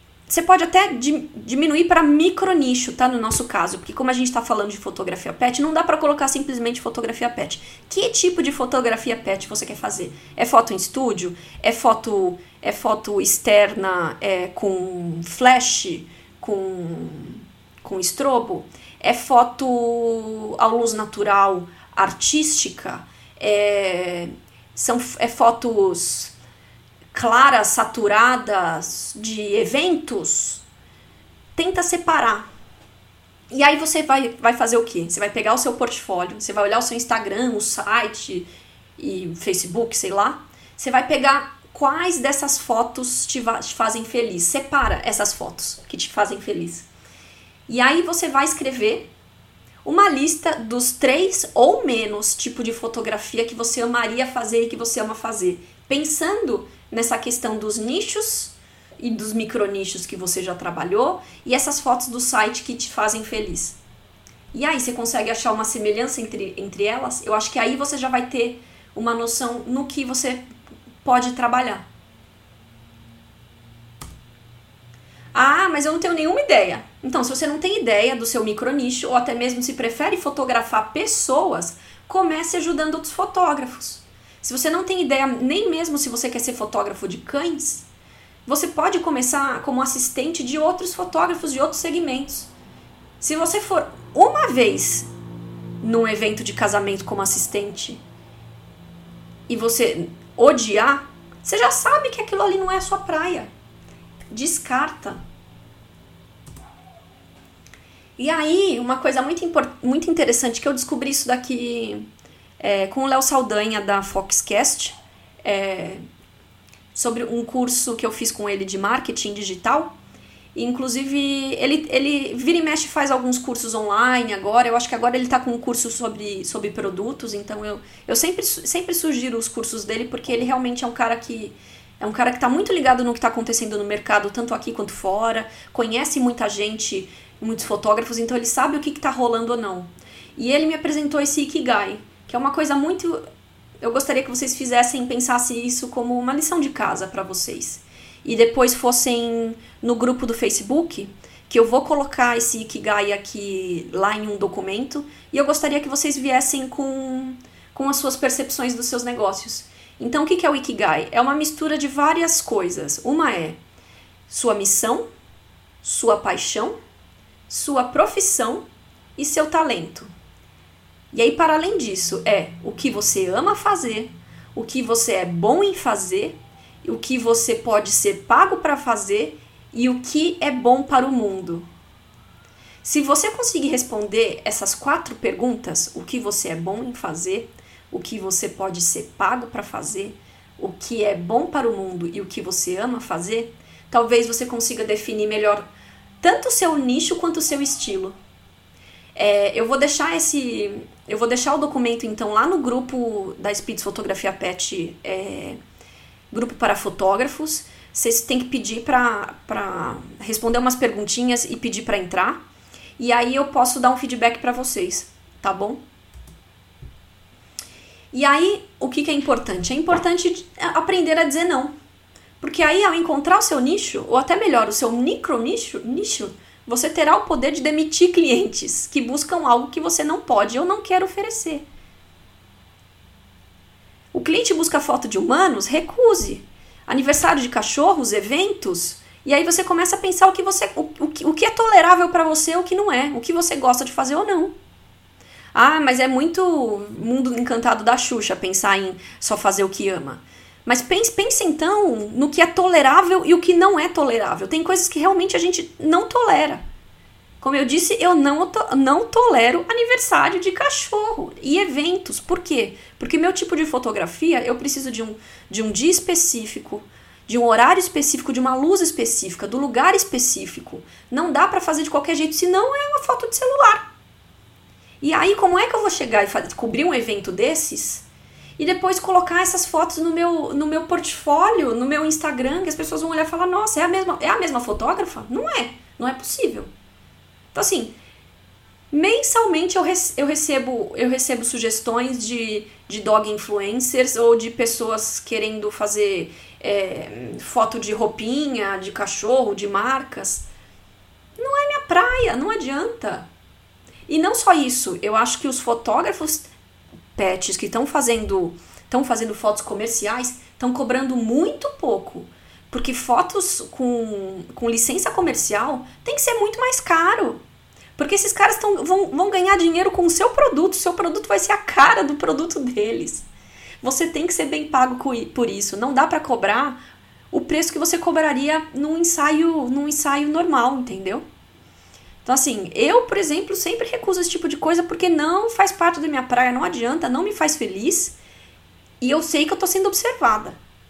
você pode até diminuir para micro nicho, tá? No nosso caso, porque como a gente está falando de fotografia pet, não dá para colocar simplesmente fotografia pet. Que tipo de fotografia pet você quer fazer? É foto em estúdio? É foto é foto externa é, com flash, com com estrobo? É foto à luz natural, artística? É, são é fotos claras, saturadas de eventos, tenta separar. E aí você vai, vai fazer o quê? Você vai pegar o seu portfólio, você vai olhar o seu Instagram, o site e Facebook, sei lá. Você vai pegar quais dessas fotos te, te fazem feliz. Separa essas fotos que te fazem feliz. E aí você vai escrever uma lista dos três ou menos tipo de fotografia que você amaria fazer e que você ama fazer, pensando nessa questão dos nichos, e dos micronichos que você já trabalhou e essas fotos do site que te fazem feliz. E aí você consegue achar uma semelhança entre, entre elas? Eu acho que aí você já vai ter uma noção no que você pode trabalhar. Ah, mas eu não tenho nenhuma ideia. Então, se você não tem ideia do seu micronicho, ou até mesmo se prefere fotografar pessoas, comece ajudando outros fotógrafos. Se você não tem ideia, nem mesmo se você quer ser fotógrafo de cães, você pode começar como assistente de outros fotógrafos de outros segmentos. Se você for uma vez num evento de casamento como assistente e você odiar, você já sabe que aquilo ali não é a sua praia. Descarta. E aí, uma coisa muito, muito interessante que eu descobri isso daqui é, com o Léo Saldanha da Foxcast, é, sobre um curso que eu fiz com ele de marketing digital. Inclusive, ele, ele vira e mexe faz alguns cursos online agora. Eu acho que agora ele está com um curso sobre, sobre produtos, então eu, eu sempre, sempre sugiro os cursos dele, porque ele realmente é um cara que é um cara que está muito ligado no que está acontecendo no mercado, tanto aqui quanto fora, conhece muita gente, muitos fotógrafos, então ele sabe o que está rolando ou não. E ele me apresentou esse Ikigai, que é uma coisa muito. Eu gostaria que vocês fizessem, pensassem isso como uma lição de casa para vocês. E depois fossem no grupo do Facebook, que eu vou colocar esse Ikigai aqui lá em um documento, e eu gostaria que vocês viessem com, com as suas percepções dos seus negócios. Então, o que é o Ikigai? É uma mistura de várias coisas. Uma é sua missão, sua paixão, sua profissão e seu talento. E aí, para além disso, é o que você ama fazer, o que você é bom em fazer, o que você pode ser pago para fazer e o que é bom para o mundo. Se você conseguir responder essas quatro perguntas, o que você é bom em fazer, o que você pode ser pago para fazer, o que é bom para o mundo e o que você ama fazer, talvez você consiga definir melhor tanto o seu nicho quanto o seu estilo. É, eu vou deixar esse. Eu vou deixar o documento, então, lá no grupo da Speeds Fotografia Pet, é, grupo para fotógrafos. Vocês têm que pedir para responder umas perguntinhas e pedir para entrar. E aí eu posso dar um feedback para vocês, tá bom? E aí, o que, que é importante? É importante aprender a dizer não. Porque aí, ao encontrar o seu nicho, ou até melhor, o seu micro nicho, nicho você terá o poder de demitir clientes que buscam algo que você não pode ou não quer oferecer. O cliente busca foto de humanos? Recuse. Aniversário de cachorros, eventos. E aí você começa a pensar o que, você, o, o, o que é tolerável para você o que não é. O que você gosta de fazer ou não. Ah, mas é muito mundo encantado da Xuxa pensar em só fazer o que ama. Mas pense, pense então no que é tolerável e o que não é tolerável. Tem coisas que realmente a gente não tolera. Como eu disse, eu não, não tolero aniversário de cachorro e eventos. Por quê? Porque meu tipo de fotografia, eu preciso de um, de um dia específico, de um horário específico, de uma luz específica, do lugar específico. Não dá para fazer de qualquer jeito, senão é uma foto de celular. E aí, como é que eu vou chegar e fazer, cobrir um evento desses e depois colocar essas fotos no meu, no meu portfólio, no meu Instagram, que as pessoas vão olhar e falar, nossa, é a mesma, é a mesma fotógrafa? Não é, não é possível. Então assim, mensalmente eu, rece eu, recebo, eu recebo sugestões de, de dog influencers ou de pessoas querendo fazer é, foto de roupinha, de cachorro, de marcas. Não é minha praia, não adianta. E não só isso, eu acho que os fotógrafos pets que estão fazendo estão fazendo fotos comerciais estão cobrando muito pouco. Porque fotos com, com licença comercial tem que ser muito mais caro. Porque esses caras tão, vão, vão ganhar dinheiro com o seu produto, seu produto vai ser a cara do produto deles. Você tem que ser bem pago por isso. Não dá para cobrar o preço que você cobraria num ensaio, num ensaio normal, entendeu? Então, assim, eu, por exemplo, sempre recuso esse tipo de coisa porque não faz parte da minha praia, não adianta, não me faz feliz. E eu sei que eu tô sendo observada.